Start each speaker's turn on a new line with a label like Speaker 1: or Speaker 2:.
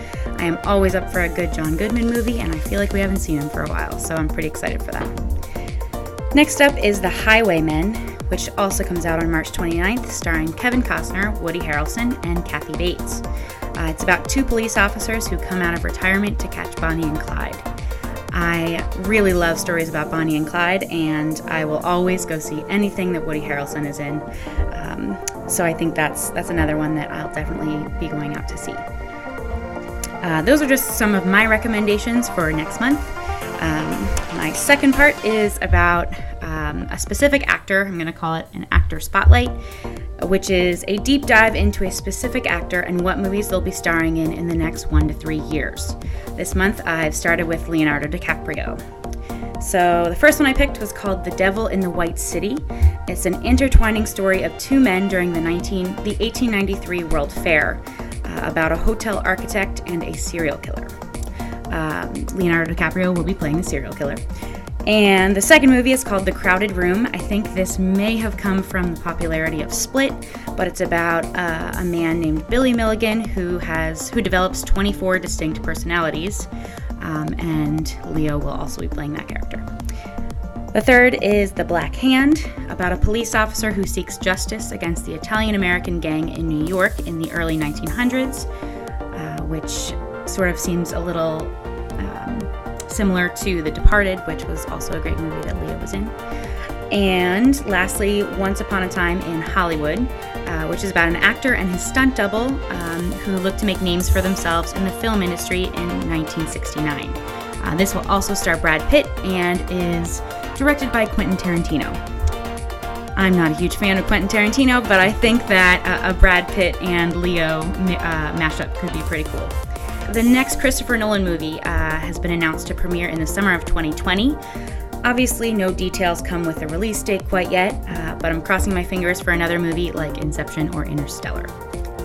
Speaker 1: I am always up for a good John Goodman movie, and I feel like we haven't seen him for a while, so I'm pretty excited for that. Next up is The Highwaymen, which also comes out on March 29th, starring Kevin Costner, Woody Harrelson, and Kathy Bates. Uh, it's about two police officers who come out of retirement to catch Bonnie and Clyde. I really love stories about Bonnie and Clyde, and I will always go see anything that Woody Harrelson is in. Um, so I think that's that's another one that I'll definitely be going out to see. Uh, those are just some of my recommendations for next month. Um, my second part is about um, a specific actor. I'm going to call it an actor spotlight, which is a deep dive into a specific actor and what movies they'll be starring in in the next one to three years. This month, I've started with Leonardo DiCaprio. So, the first one I picked was called The Devil in the White City. It's an intertwining story of two men during the, 19, the 1893 World Fair uh, about a hotel architect and a serial killer. Um, Leonardo DiCaprio will be playing the serial killer. And the second movie is called The Crowded Room. I think this may have come from the popularity of Split, but it's about uh, a man named Billy Milligan who has who develops 24 distinct personalities, um, and Leo will also be playing that character. The third is The Black Hand, about a police officer who seeks justice against the Italian American gang in New York in the early 1900s, uh, which sort of seems a little um, similar to The Departed, which was also a great movie that Leo was in. And lastly, Once Upon a Time in Hollywood, uh, which is about an actor and his stunt double um, who look to make names for themselves in the film industry in 1969. Uh, this will also star Brad Pitt and is directed by Quentin Tarantino. I'm not a huge fan of Quentin Tarantino, but I think that uh, a Brad Pitt and Leo mi- uh, mashup could be pretty cool. The next Christopher Nolan movie uh, has been announced to premiere in the summer of 2020. Obviously, no details come with the release date quite yet, uh, but I'm crossing my fingers for another movie like Inception or Interstellar.